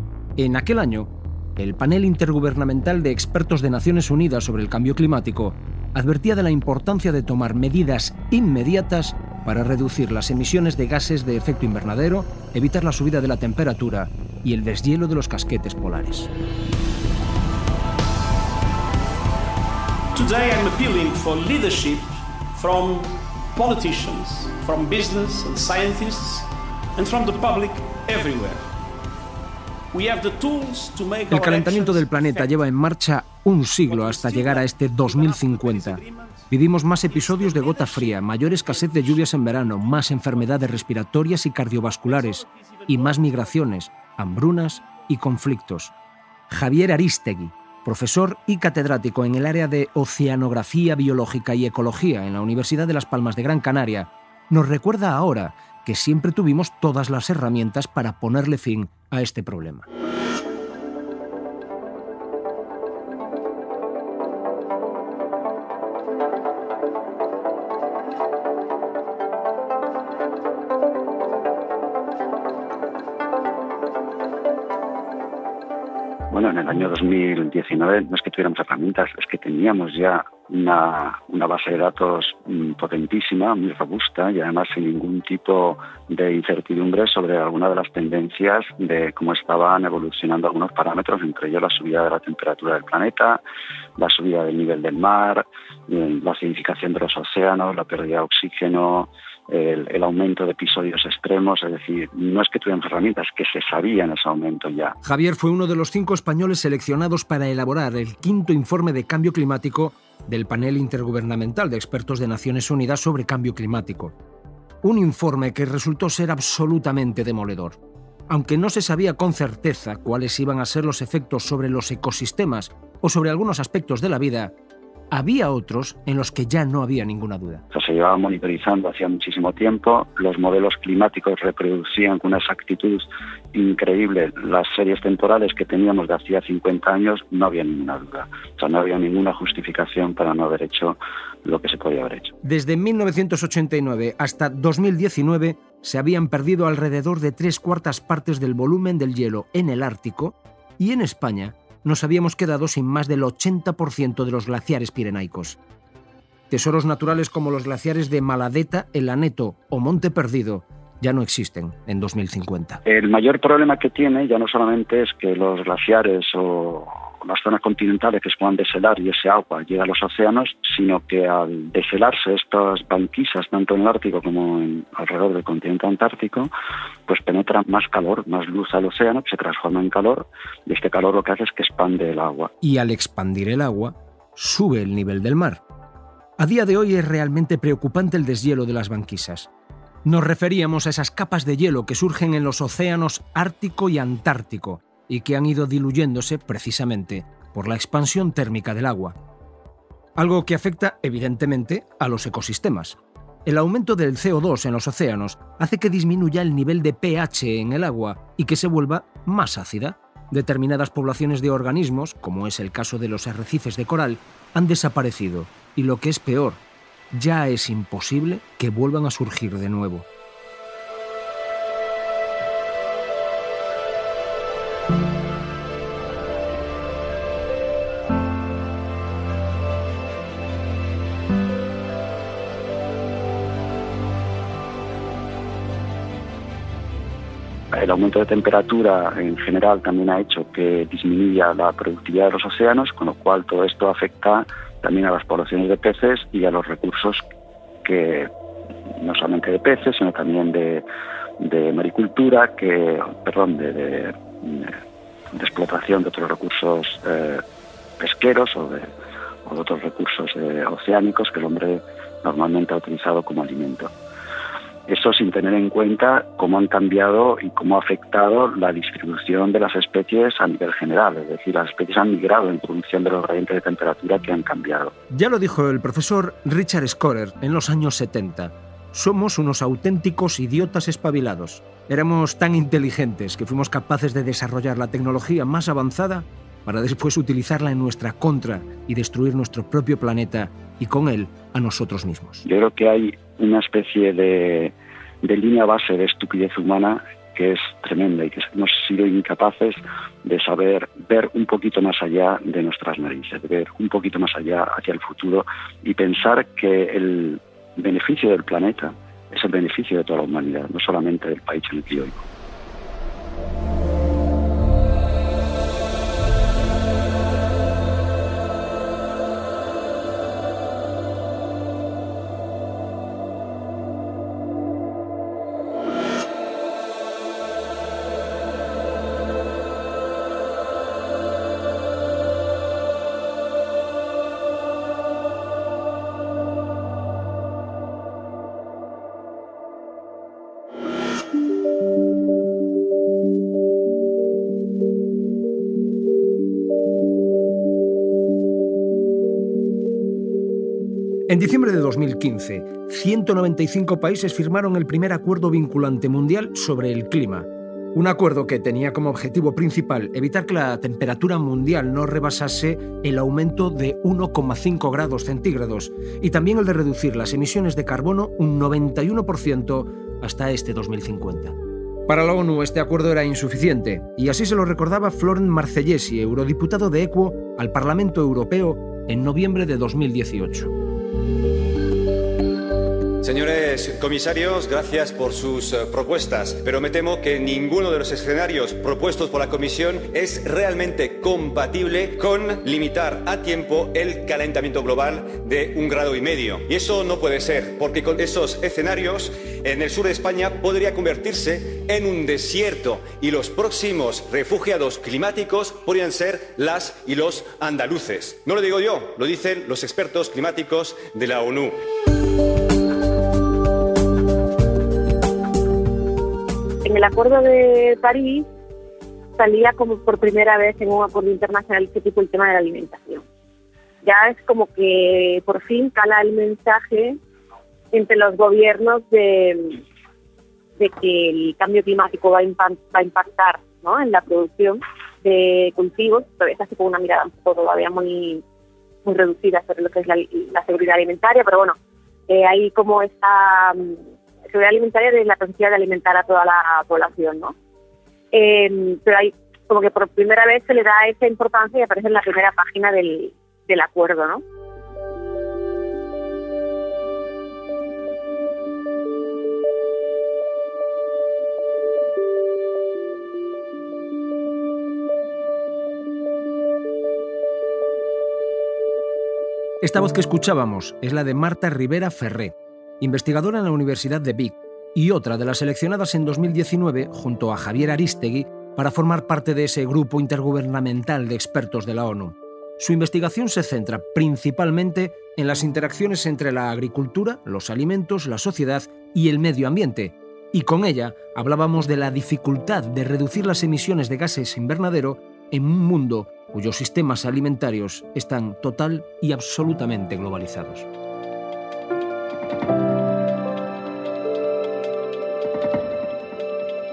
En aquel año, el panel intergubernamental de expertos de Naciones Unidas sobre el cambio climático advertía de la importancia de tomar medidas inmediatas para reducir las emisiones de gases de efecto invernadero, evitar la subida de la temperatura y el deshielo de los casquetes polares. Today I'm appealing for leadership from politicians, from business and scientists, and from the public everywhere. El calentamiento del planeta lleva en marcha un siglo hasta llegar a este 2050. Vivimos más episodios de gota fría, mayor escasez de lluvias en verano, más enfermedades respiratorias y cardiovasculares, y más migraciones, hambrunas y conflictos. Javier Aristegui, profesor y catedrático en el área de Oceanografía Biológica y Ecología en la Universidad de Las Palmas de Gran Canaria, nos recuerda ahora que siempre tuvimos todas las herramientas para ponerle fin a este problema. Bueno, en el año 2019 no es que tuviéramos herramientas, es que teníamos ya una, una base de datos mm, potentísima, muy robusta y además sin ningún tipo de incertidumbre sobre alguna de las tendencias de cómo estaban evolucionando algunos parámetros, entre ellos la subida de la temperatura del planeta, la subida del nivel del mar, eh, la acidificación de los océanos, la pérdida de oxígeno, el, aumento de episodios extremos, es decir, no es que tuviéramos herramientas, que se sabía en ese aumento ya. Javier fue uno de los cinco españoles seleccionados para elaborar el quinto informe de cambio climático del panel intergubernamental de expertos de Naciones Unidas sobre cambio climático. Un informe que resultó ser absolutamente demoledor. Aunque no se sabía con certeza cuáles iban a ser los efectos sobre los ecosistemas o sobre algunos aspectos de la vida, había otros en los que ya no había ninguna duda. se llevaba monitorizando hacía muchísimo tiempo, los modelos climáticos reproducían con una exactitud increíble las series temporales que teníamos de hacía 50 años, no había ninguna duda. O sea, no había ninguna justificación para no haber hecho lo que se podía haber hecho. Desde 1989 hasta 2019 se habían perdido alrededor de tres cuartas partes del volumen del hielo en el Ártico y en España nos habíamos quedado sin más del 80% de los glaciares pirenaicos. Tesoros naturales como los glaciares de Maladeta, El Aneto o Monte Perdido ya no existen en 2050. El mayor problema que tiene ya no solamente es que los glaciares o las zonas continentales que se puedan deshelar y ese agua llega a los océanos, sino que al deshelarse estas banquisas, tanto en el Ártico como en, alrededor del continente antártico, pues penetra más calor, más luz al océano, que se transforma en calor, y este calor lo que hace es que expande el agua. Y al expandir el agua, sube el nivel del mar. A día de hoy es realmente preocupante el deshielo de las banquisas. Nos referíamos a esas capas de hielo que surgen en los océanos Ártico y Antártico, y que han ido diluyéndose precisamente por la expansión térmica del agua. Algo que afecta evidentemente a los ecosistemas. El aumento del CO2 en los océanos hace que disminuya el nivel de pH en el agua y que se vuelva más ácida. Determinadas poblaciones de organismos, como es el caso de los arrecifes de coral, han desaparecido y lo que es peor, ya es imposible que vuelvan a surgir de nuevo. El aumento de temperatura en general también ha hecho que disminuya la productividad de los océanos, con lo cual todo esto afecta también a las poblaciones de peces y a los recursos que no solamente de peces, sino también de, maricultura, que, perdón, de, explotación de otros recursos eh, pesqueros o de, o de otros recursos eh, oceánicos que el hombre normalmente ha utilizado como alimento. Eso sin tener en cuenta cómo han cambiado y cómo ha afectado la distribución de las especies a nivel general. Es decir, las especies han migrado en función de los gradientes de temperatura que han cambiado. Ya lo dijo el profesor Richard Scorer en los años 70. Somos unos auténticos idiotas espabilados. Éramos tan inteligentes que fuimos capaces de desarrollar la tecnología más avanzada para después utilizarla en nuestra contra y destruir nuestro propio planeta y con él a nosotros mismos. Yo creo que hay una especie de, línea base de estupidez humana que es tremenda y que hemos sido incapaces de saber ver un poquito más allá de nuestras narices, de ver un poquito más allá hacia el futuro y pensar que el beneficio del planeta es el beneficio de toda la humanidad, no solamente del país en el que vivo. En diciembre de 2015, 195 países firmaron el primer acuerdo vinculante mundial sobre el clima. Un acuerdo que tenía como objetivo principal evitar que la temperatura mundial no rebasase el aumento de 1,5 grados centígrados y también el de reducir las emisiones de carbono un 91% hasta este 2050. Para la ONU este acuerdo era insuficiente y así se lo recordaba Florent Marcellesi, eurodiputado de Equo al Parlamento Europeo en noviembre de 2018. Señores comisarios, gracias por sus eh, propuestas, pero me temo que ninguno de los escenarios propuestos por la Comisión es realmente compatible con limitar a tiempo el calentamiento global de un grado y medio. Y eso no puede ser, porque con esos escenarios en el sur de España podría convertirse en un desierto y los próximos refugiados climáticos podrían ser las y los andaluces. No lo digo yo, lo dicen los expertos climáticos de la ONU. En el Acuerdo de París salía como por primera vez en un acuerdo internacional este tipo el tema de la alimentación. Ya es como que por fin cala el mensaje entre los gobiernos de, de que el cambio climático va a, impactar ¿no? en la producción de cultivos, pero es así con una mirada un poco todavía muy, muy reducida sobre lo que es la, seguridad alimentaria, pero bueno, eh, hay como esta seguridad alimentaria de la necesidad de alimentar a toda la población, ¿no? Eh, pero hay como que por primera vez se le da esa importancia y aparece en la primera página del, del acuerdo, ¿no? Esta voz que escuchábamos es la de Marta Rivera Ferré, investigadora en la Universidad de Vic, y otra de las seleccionadas en 2019 junto a Javier Aristegui para formar parte de ese grupo intergubernamental de expertos de la ONU. Su investigación se centra principalmente en las interacciones entre la agricultura, los alimentos, la sociedad y el medio ambiente, y con ella hablábamos de la dificultad de reducir las emisiones de gases invernadero en un mundo cuyos sistemas alimentarios están total y absolutamente globalizados.